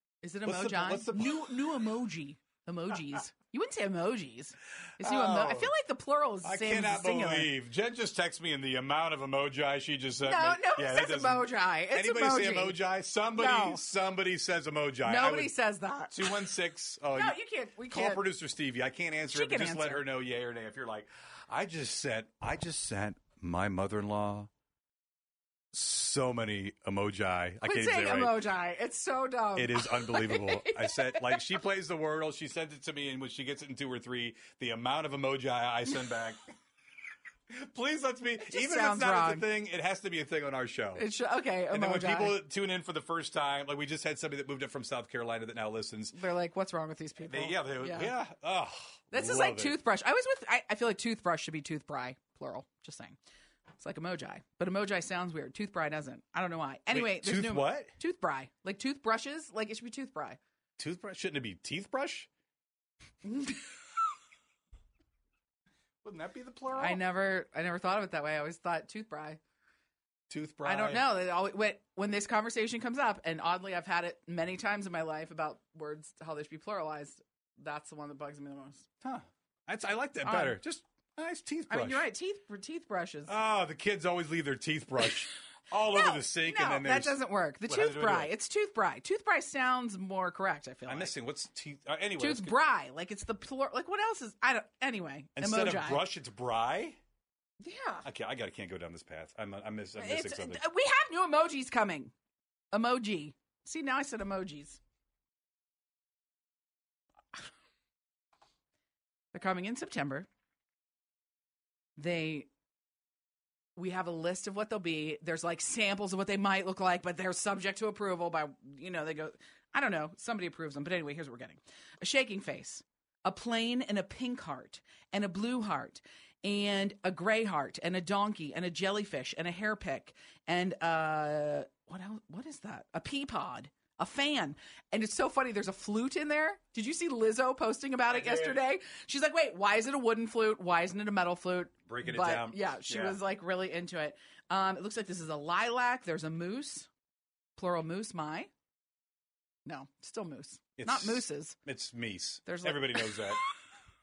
Is it What's the- emoji? what's the- new new emoji. Emojis. you wouldn't say emojis. It's new emo- I Oh. feel like the plural is the I same as the cannot singular. believe Jen just texted me and the amount of emoji she just said. No, no, yeah, it that says doesn't- emoji. It's Anybody emoji. say emoji? Somebody, No. somebody says emoji. Nobody says that. two one six. Oh, No, you can't- we call can't. producer Stevie. I can't answer She it. But can just let answer. her know yay or nay. If you're like, I just sent, I just sent my mother in law so many emoji. I can't Quit even say saying it right. emoji. It's so dumb. It is unbelievable. I said, like, she plays the Wordle. She sends it to me, and when she gets it in two or three, the amount of emoji I send back. Please let me. just Even if sounds it's not wrong. a thing, it has to be a thing on our show. It's okay. Emoji. and then when people tune in for the first time, like we just had somebody that moved up from South Carolina that now listens. They're like, "What's wrong with these people?" They, yeah, they, yeah. Oh, This is love like it. toothbrush. I was with. I, I feel like toothbrush should be toothbry, plural. Just saying. It's like emoji, but emoji sounds weird. Toothbry doesn't. I don't know why. Anyway, Wait, there's no tooth what? Toothbry, like toothbrushes. Like it should be toothbry. Toothbrush? Shouldn't it be teeth brush? Wouldn't that be the plural? I never, I never thought of it that way. I always thought toothbry. Toothbrush. I don't know. It always, when, when this conversation comes up, and oddly, I've had it many times in my life about words how they should be pluralized. That's the one that bugs me the most. Huh. That's, I like that Odd. better. Just nice teeth brush. Um, I mean, you're right. Teeth for teeth brushes. Oh, the kids always leave their teeth brush all over the sink, no, and then that there's- doesn't work. The What- how do I do toothbry. it? It's toothbry. Toothbry sounds more correct. I feel. I'm like. missing what's teeth. Uh, anyway, let's Tooth get- bry, like it's the plural. Like what else is? I don't. Anyway, instead emoji. of brush, it's bry. yeah, Okay, I gotta can't go down this path. I'm I'm, miss, I'm missing it's, something. uh, we have new emojis coming. Emoji. See, now I said emojis. They're coming in September. They. We have a list of what they'll be. There's like samples of what they might look like, but they're subject to approval by you know they go. I don't know. Somebody approves them, but anyway, here's what we're getting: a shaking face, a plane and a pink heart and a blue heart and a gray heart and a donkey and a jellyfish and a hair pick and uh what else what is that a pea pod a fan and it's so funny there's a flute in there did you see lizzo posting about it did. yesterday she's like wait why is it a wooden flute why isn't it a metal flute Breaking it But, down. yeah she Yeah. was like really into it um it looks like this is a lilac there's a moose plural moose my no still moose It's- not mooses It's meese. There's like- Everybody knows that.